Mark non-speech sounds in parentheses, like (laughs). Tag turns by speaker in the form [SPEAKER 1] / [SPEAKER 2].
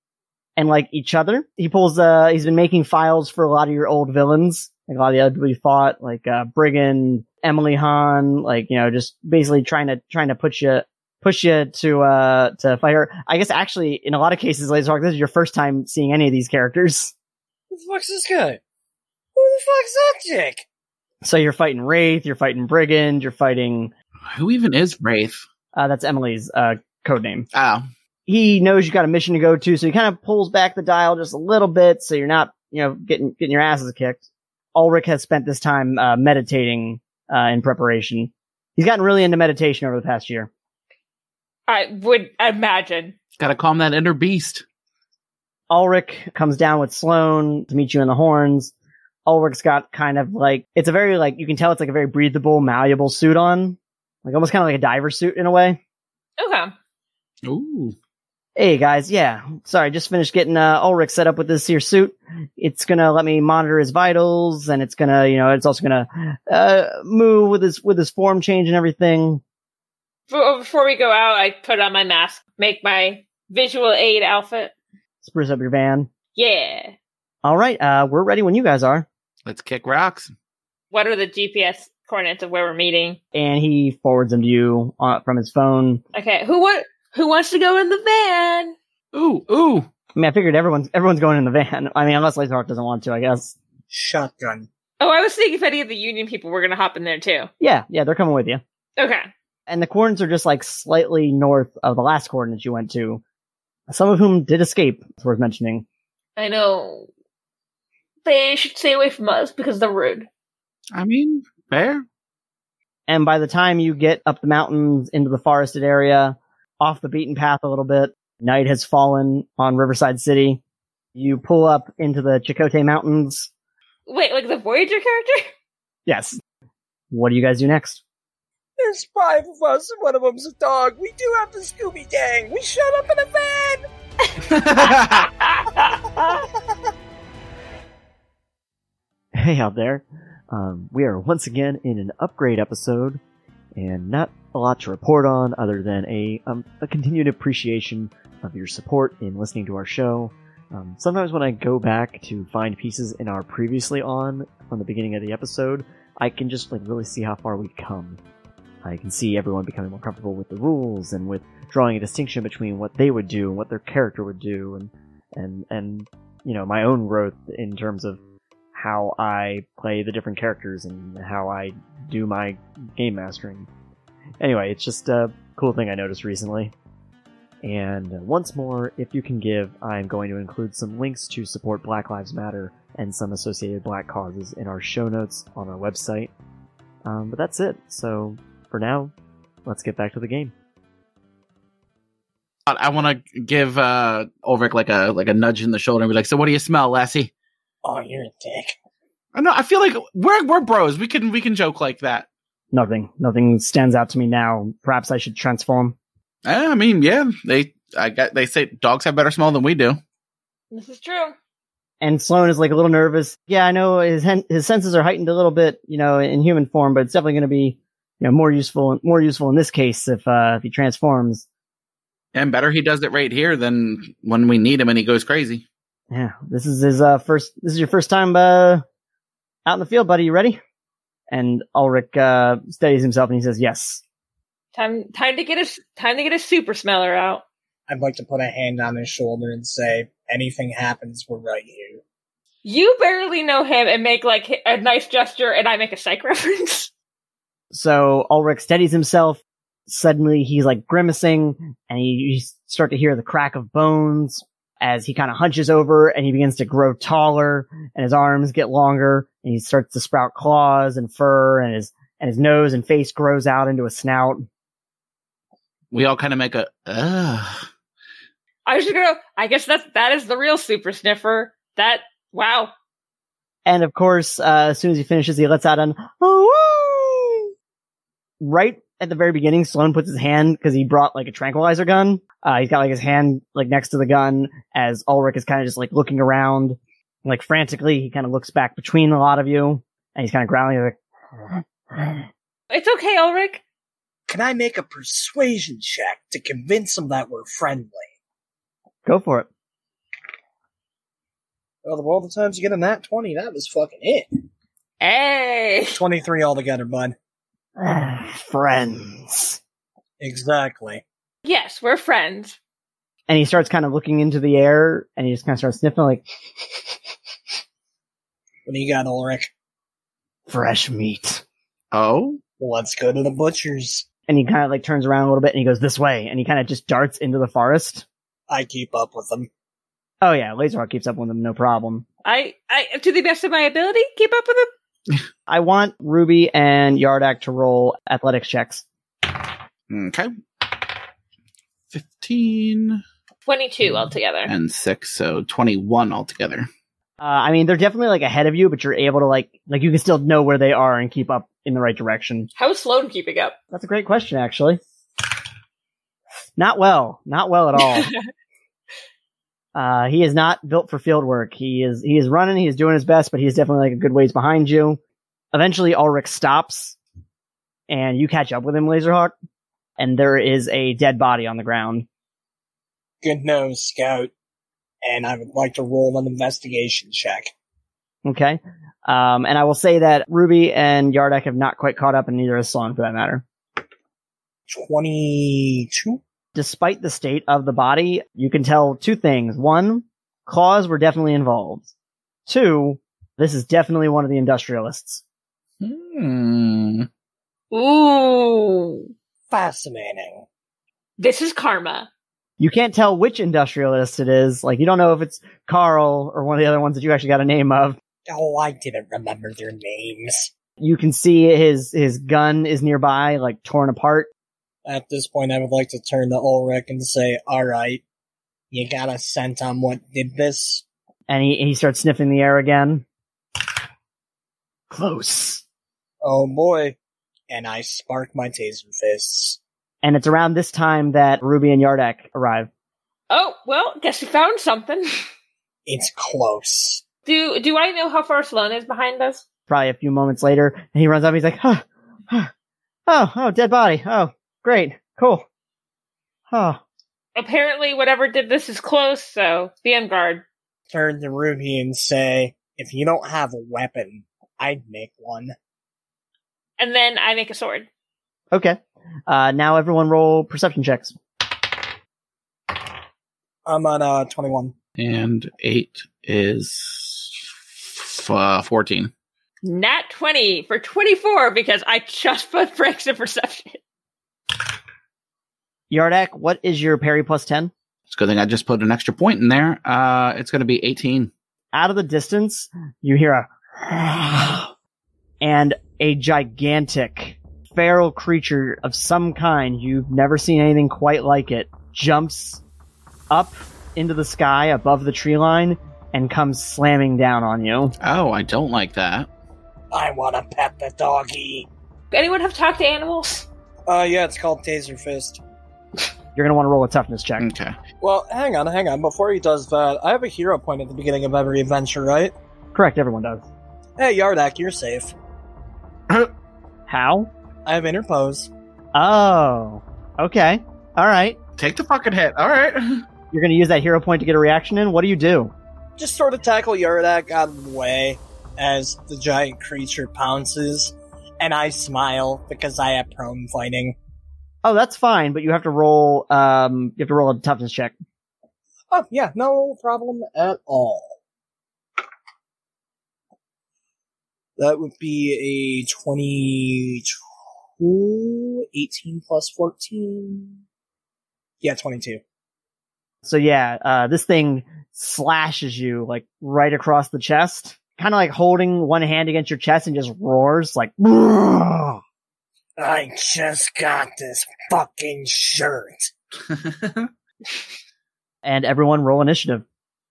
[SPEAKER 1] and like each other. He pulls uh he's been making files for a lot of your old villains. Like a lot of the other we fought, like uh Brigand, Emily Hahn, like, you know, just basically trying to trying to put you push you to uh to fight her. I guess actually in a lot of cases, Laser Hawk, this is your first time seeing any of these characters. (laughs)
[SPEAKER 2] Who the fuck's this guy? Who the fuck's that chick?
[SPEAKER 1] So you're fighting Wraith, you're fighting Brigand, you're fighting
[SPEAKER 3] Who even is Wraith?
[SPEAKER 1] uh that's Emily's uh code name.
[SPEAKER 3] Oh.
[SPEAKER 1] he knows you got a mission to go to, so he kind of pulls back the dial just a little bit, so you're not, you know, getting getting your asses kicked. Ulrich has spent this time uh, meditating uh, in preparation. He's gotten really into meditation over the past year.
[SPEAKER 4] I would imagine.
[SPEAKER 3] Gotta calm that inner beast.
[SPEAKER 1] Ulrich comes down with Sloan to meet you in the horns. Ulrich's got kind of like it's a very like you can tell it's like a very breathable, malleable suit on, like almost kind of like a diver suit in a way.
[SPEAKER 4] Okay.
[SPEAKER 3] Ooh.
[SPEAKER 1] Hey guys, yeah. Sorry, just finished getting uh, Ulrich set up with this here suit. It's gonna let me monitor his vitals, and it's gonna, you know, it's also gonna uh, move with his with his form change and everything.
[SPEAKER 4] Before, before we go out, I put on my mask, make my visual aid outfit.
[SPEAKER 1] Spruce up your van.
[SPEAKER 4] Yeah.
[SPEAKER 1] All right, uh, we're ready when you guys are.
[SPEAKER 3] Let's kick rocks.
[SPEAKER 4] What are the GPS coordinates of where we're meeting?
[SPEAKER 1] And he forwards them to you uh, from his phone.
[SPEAKER 4] Okay. Who what? Who wants to go in the van?
[SPEAKER 3] Ooh, ooh.
[SPEAKER 1] I mean, I figured everyone's everyone's going in the van. (laughs) I mean, unless Laserhawk doesn't want to, I guess.
[SPEAKER 2] Shotgun.
[SPEAKER 4] Oh, I was thinking if any of the union people were going to hop in there too.
[SPEAKER 1] Yeah, yeah, they're coming with you.
[SPEAKER 4] Okay.
[SPEAKER 1] And the coordinates are just like slightly north of the last coordinates you went to. Some of whom did escape. It's worth mentioning.
[SPEAKER 4] I know. They should stay away from us because they're rude.
[SPEAKER 3] I mean, (laughs) fair.
[SPEAKER 1] And by the time you get up the mountains into the forested area, off the beaten path a little bit, night has fallen on Riverside City. You pull up into the Chicote Mountains.
[SPEAKER 4] Wait, like the Voyager character?
[SPEAKER 1] Yes. What do you guys do next?
[SPEAKER 2] There's five of us, and one of them's a dog. We do have the Scooby Gang. We shut up in a van.
[SPEAKER 4] (laughs)
[SPEAKER 5] (laughs) Hey out there. Um, we are once again in an upgrade episode, and not a lot to report on other than a, um, a continued appreciation of your support in listening to our show. Um, sometimes when I go back to find pieces in our previously on from the beginning of the episode, I can just like really see how far we've come. I can see everyone becoming more comfortable with the rules and with drawing a distinction between what they would do and what their character would do, and and and you know my own growth in terms of how I play the different characters and how I do my game mastering. Anyway, it's just a cool thing I noticed recently. And once more, if you can give, I am going to include some links to support Black Lives Matter and some associated black causes in our show notes on our website. Um, but that's it. So for now, let's get back to the game.
[SPEAKER 3] I, want to give uh, Ulrich like a like a nudge in the shoulder and be like, "So what do you smell, Lassie?"
[SPEAKER 2] Oh, you're a dick.
[SPEAKER 3] I know. I feel like we're we're bros. We can we can joke like that.
[SPEAKER 1] Nothing. Nothing stands out to me now. Perhaps I should transform.
[SPEAKER 3] Eh, I mean, yeah, they I got they say dogs have better smell than we do.
[SPEAKER 4] This is true.
[SPEAKER 1] And Sloan is like a little nervous. Yeah, I know his hen- his senses are heightened a little bit, you know, in human form, but it's definitely going to be you know more useful more useful in this case if uh, if he transforms.
[SPEAKER 3] And better he does it right here than when we need him and he goes crazy.
[SPEAKER 1] Yeah, this is his uh, first. This is your first time uh, out in the field, buddy. You ready? And Ulrich uh, steadies himself and he says, "Yes."
[SPEAKER 4] Time time to get a time to get a super smeller out.
[SPEAKER 2] I'd like to put a hand on his shoulder and say, anything happens, we're right here.
[SPEAKER 4] You barely know him and make like a nice gesture, and I make a psych (laughs) reference.
[SPEAKER 1] So Ulrich steadies himself. Suddenly, he's like grimacing, and you you start to hear the crack of bones as he kind of hunches over and he begins to grow taller, and his arms get longer, and he starts to sprout claws and fur, and his and his nose and face grows out into a snout.
[SPEAKER 3] We all kind of make a uh
[SPEAKER 4] I was just gonna. go, I guess that's that is the real super sniffer. That wow.
[SPEAKER 1] And of course, uh, as soon as he finishes, he lets out an "Ooh!" right at the very beginning. Sloan puts his hand because he brought like a tranquilizer gun. Uh, he's got like his hand like next to the gun as Ulrich is kind of just like looking around, like frantically. He kind of looks back between a lot of you, and he's kind of growling like,
[SPEAKER 4] It's okay, Ulrich.
[SPEAKER 2] Can I make a persuasion check to convince him that we're friendly?
[SPEAKER 1] "Go for it."
[SPEAKER 2] Well, of all the times you get a nat 20, that was fucking it.
[SPEAKER 4] Hey,
[SPEAKER 2] 23 altogether, bud.
[SPEAKER 1] (sighs) Friends.
[SPEAKER 2] Exactly.
[SPEAKER 4] yes, we're friends.
[SPEAKER 1] And he starts kind of looking into the air, and he just kind of starts sniffing like (laughs)
[SPEAKER 2] What do you got, Ulrich?
[SPEAKER 1] fresh meat.
[SPEAKER 3] oh.
[SPEAKER 2] Let's go to the butcher's.
[SPEAKER 1] And he kind of like turns around a little bit, and he goes this way, and he kind of just darts into the forest.
[SPEAKER 2] I keep up with them.
[SPEAKER 1] Oh yeah, Laserhawk keeps up with them, no problem.
[SPEAKER 4] I I to the best of my ability, keep up with him.
[SPEAKER 1] I want Ruby and Yardak to roll athletics checks.
[SPEAKER 3] Okay. Fifteen
[SPEAKER 4] Twenty-two altogether.
[SPEAKER 3] and six, so twenty-one altogether.
[SPEAKER 1] Uh, I mean, they're definitely like ahead of you, but you're able to like, like you can still know where they are and keep up in the right direction.
[SPEAKER 4] How is Sloan keeping up?
[SPEAKER 1] That's a great question, actually. Not well, not well at all. uh, he is not built for field work. He is, he is running, he is doing his best, but he's definitely like a good ways behind you. Eventually, Ulrich stops and you catch up with him, Laserhawk, and there is a dead body on the ground.
[SPEAKER 2] Good nose, Scout. And I would like to roll an investigation check.
[SPEAKER 1] Okay. Um, and I will say that Ruby and Yardak have not quite caught up, and neither has Sloan for that matter.
[SPEAKER 2] 22?
[SPEAKER 1] Despite the state of the body, you can tell two things. One, claws were definitely involved. Two, this is definitely one of the industrialists.
[SPEAKER 3] Hmm.
[SPEAKER 4] Ooh,
[SPEAKER 2] Fascinating.
[SPEAKER 4] this is karma.
[SPEAKER 1] You can't tell which industrialist it is. Like, you don't know if it's Carl or one of the other ones that you actually got a name of.
[SPEAKER 2] Oh, I didn't remember their names.
[SPEAKER 1] You can see his, his gun is nearby, like torn apart.
[SPEAKER 2] At this point, I would like to turn to Ulrich and say, alright, you got a scent on what did this?
[SPEAKER 1] And he, he starts sniffing the air again. Close.
[SPEAKER 2] Oh boy. And I spark my taser fists.
[SPEAKER 1] And it's around this time that Ruby and Yardak arrive.
[SPEAKER 4] Oh well, guess we found something. (laughs)
[SPEAKER 2] It's close.
[SPEAKER 4] Do do I know how far Sloan is behind us?
[SPEAKER 1] Probably a few moments later, and he runs up. He's like, huh, huh, "Oh, oh, dead body. Oh, great, cool. Oh,
[SPEAKER 4] Apparently, whatever did this is close, so be on guard.
[SPEAKER 2] Turn to Ruby and say, if you don't have a weapon, I'd make one.
[SPEAKER 4] And then I make a sword.
[SPEAKER 1] okay. Uh, now everyone roll perception checks.
[SPEAKER 2] I'm on uh, 21.
[SPEAKER 3] and eight is f- uh, 14.
[SPEAKER 4] Nat 20 for 24 because I just (laughs) put breaks in perception.
[SPEAKER 1] Yardak, what is your parry plus 10?
[SPEAKER 3] It's a good thing I just put an extra point in there. Uh, it's going to be 18.
[SPEAKER 1] Out of the distance, you hear a (sighs) and a gigantic feral creature of some kind. You've never seen anything quite like it. Jumps up into the sky above the tree line and comes slamming down on you.
[SPEAKER 3] Oh, I don't like that.
[SPEAKER 2] I want to pet the doggy.
[SPEAKER 4] Anyone have talked to animals?
[SPEAKER 2] Uh, yeah, it's called Taser Fist.
[SPEAKER 1] You're going to want to roll a toughness check.
[SPEAKER 3] Okay.
[SPEAKER 2] Well, hang on, hang on. Before he does that, I have a hero point at the beginning of every adventure, right?
[SPEAKER 1] Correct, everyone does.
[SPEAKER 2] Hey, Yardak, you're safe.
[SPEAKER 1] How?
[SPEAKER 2] I have interpose.
[SPEAKER 1] Oh, okay. All right.
[SPEAKER 3] Take the fucking hit. All right. (laughs)
[SPEAKER 1] You're going to use that hero point to get a reaction in. What do you do?
[SPEAKER 2] Just sort of tackle Yardak out of the way as the giant creature pounces, and I smile because I have prone fighting.
[SPEAKER 1] Oh, that's fine, but you have to roll. Um, you have to roll a toughness check.
[SPEAKER 2] Oh, yeah, no problem at all. That would be a 22, 18 plus 14. Yeah, 22.
[SPEAKER 1] So yeah, uh, this thing slashes you like right across the chest, kind of like holding one hand against your chest and just roars like. "Brrrr."
[SPEAKER 2] I just got this fucking shirt.
[SPEAKER 1] And everyone roll initiative.